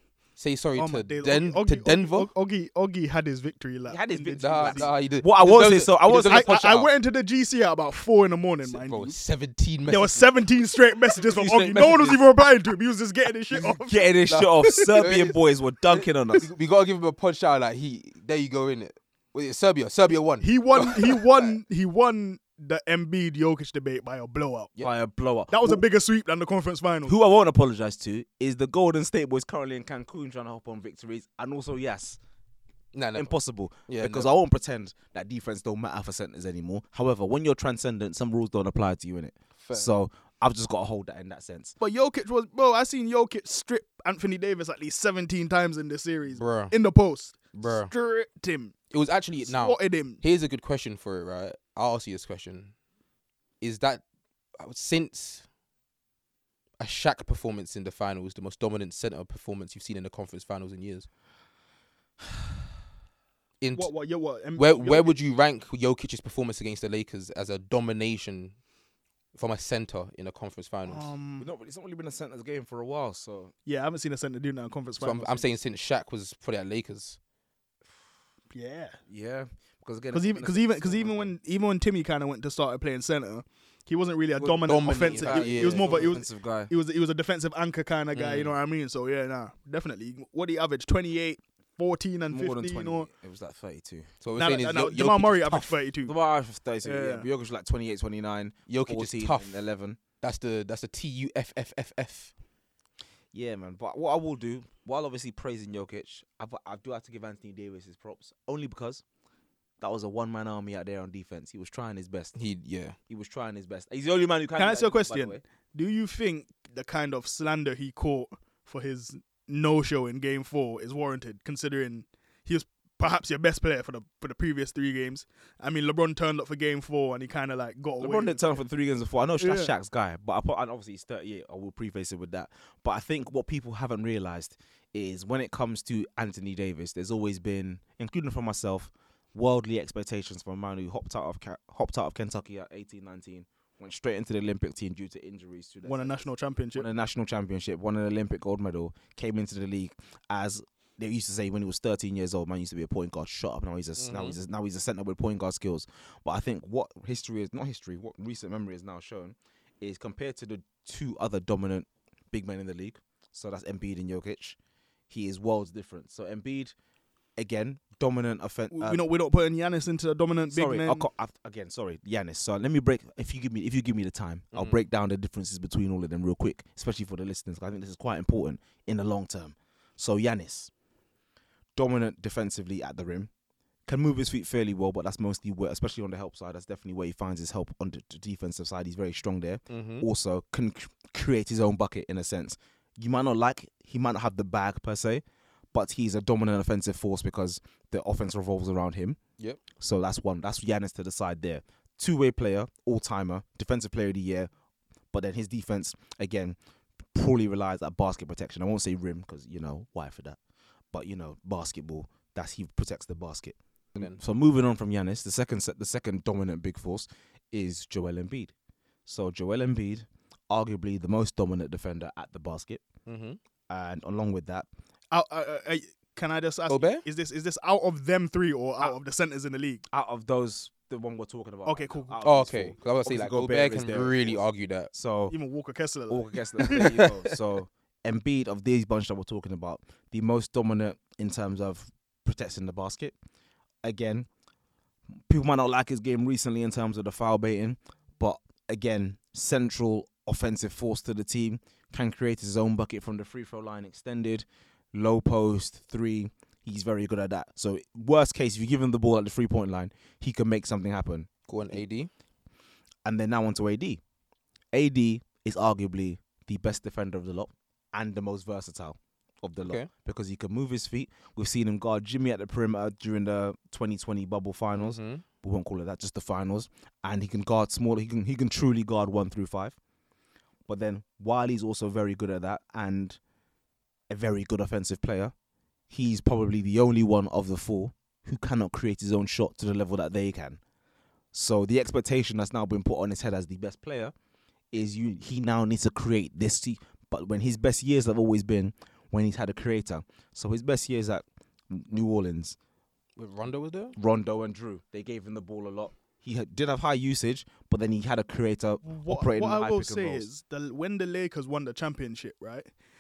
Say sorry Oh my to, days. Den- Oggy- to Oggy- Denver. Og- Oggy, Oggy had his victory lap. He had his in victory the Nah, GC. nah, he did. What I he will deserves say, it. so I He will deserves say- a I, I, punch I out. went into the GC at about four in the morning, mind Bro, you. 17 messages. There were 17 straight messages from Straight Oggy. No one was messages. even replying to him. He was just getting his shit off. Getting this shit off. Serbian boys were dunking on us. we gotta give him a punch out. Like he, there you go in it. Wait, it's Serbia, Serbia won. He won. He won. He won the Embiid Jokic debate by a blowout. By a blowout. That was a Who- bigger sweep than the conference finals. Who I won't apologize to is the Golden State Boys currently in Cancun trying to hop on victories, and also yes, nah, nah. impossible. Yeah, because no. I won't pretend that defense don't matter for centers anymore. However, when you're transcendent, some rules don't apply to you in it. So I've just got to hold that in that sense. But Jokic was bro. I seen Jokic strip Anthony Davis at least 17 times in this series. Bruh. In the post. Bruh. Stripped him. It was actually now. Swatted him. Here's a good question for it, right? I'll ask you this question: Is that uh, since a Shaq performance in the finals, the most dominant center performance you've seen in the conference finals in years? In What? What? Yo, what? Em- where Jokic- where would you rank Jokic's performance against the Lakers as a domination from a center in the conference finals? Um, Not, it's not really been a centers game for a while, so yeah, I haven't seen a center do that in conference so I'm, finals. I'm saying since Shaq was probably at Lakers, yeah. yeah. Because again, Because even because even because even when even when Timmy kind of went to start playing center, he wasn't really a dominant dominating offensive. guy, he, yeah. Mm. he was more of a, he was offensive guy. he was he was a defensive anchor kind of guy. You know what I mean? So yeah, nah, definitely. What he averaged 28, 14, and More than fifteen. twenty. or It was like thirty-two. so what now, we're now, saying is now, Jo- Jamal Jokic Murray is averaged tough. The thirty-two. bar was thirty-two. Yeah, Yeah. yeah. Jokic was like 28, 29, Jokic is 14, tough. and eleven. That's the that's the T U F F F F. Yeah, man. But what I will do, while obviously praising Jokic, I've, I do have to give Anthony Davis his props, only because that was a one-man army out there on defense. He was trying his best. He yeah. He was trying his best. He's the only man who can. Can I do ask that, you a by the question? way. Do you think the kind of slander he caught for his no-show in Game Four is warranted, considering he was perhaps your best player for the for the previous three games? I mean, LeBron turned up for Game Four and he kind of like got away. LeBron didn't turn for three games before. I know that's Yeah. Shaq's guy, but I put, and obviously he's 38. I will preface it with that. But I think what people haven't realized is when it comes to Anthony Davis, there's always been, including for myself, worldly expectations from a man who hopped out of Ca- hopped out of Kentucky at 18, 19, went straight into the Olympic team due to injuries. To their won a side. national championship. won a national championship, won an Olympic gold medal, came into the league as they used to say when he was 13 years old, man used to be a point guard. Shut up! Now he's a Mm-hmm. now he's a, now he's a centre with point guard skills. But I think what history is not history, what recent memory has now shown is compared to the two other dominant big men in the league, so that's Embiid and Jokic, he is worlds different. So Embiid, again, dominant uh, offense. we, we not we not putting Giannis into the dominant Sorry, big man. I'll co- I've- again, sorry, Yanis. So let me break. If you give me, if you give me the time, I'll break down the differences between all of them real quick, especially for the listeners. 'cause I think this is quite important in the long term. So Yanis, dominant defensively at the rim, can move his feet fairly well, but that's mostly where, especially on the help side, that's definitely where he finds his help on the, the defensive side. He's very strong there. Also, can c- create his own bucket in a sense. You might not like, he might not have the bag per se, but he's a dominant offensive force because the offense revolves around him. Yep. So that's one. That's Yanis to the side there. Two way player, all timer, defensive player of the year. But then his defense, again, probably relies at basket protection. I won't say rim because, you know, why for that? But, you know, basketball, that's he protects the basket. Then So moving on from Yanis, the second set, the second dominant big force is Joel Embiid. So Joel Embiid, arguably the most dominant defender at the basket, mm-hmm. and along with that, Out, uh, uh, uh, can I just ask? Gobert? Is this is this out of them three or Ah. out of the centers in the league? out of those, the one we're talking about. Okay, cool. out of Oh, these okay. four. 'Cause I was gonna say like Obviously, Gobert Gobert is can there, of really course. argue that. So Even Walker Kessler. all Like, against them. There you go. So Embiid of these bunch that we're talking about, the most dominant in terms of protecting the basket. Again, people might not like his game recently in terms of the foul baiting, but again, central offensive force to the team can create his own bucket from the free throw line extended, low post three. He's very good at that. So worst case, if you give him the ball at the three point line, he can make something happen Go on, AD. and then now onto AD. AD is arguably the best defender of the lot and the most versatile of the lot Okay. because he can move his feet. We've seen him guard Jimmy at the perimeter during the 2020 bubble finals. Mhm. We won't call it that, just the finals. And he can guard smaller. He can he can truly guard one through five. But then while he's also very good at that and a very good offensive player, he's probably the only one of the four who cannot create his own shot to the level that they can. So the expectation that's now been put on his head as the best player is you he now needs to create this te- but when his best years have always been when he's had a creator. So his best years at New Orleans, With Rondo was there. Rondo and Drew, they gave him the ball a lot. He had, did have high usage, but then he had a creator what, operating what on I high will pick and say rolls. is the when the Lakers won the championship, right?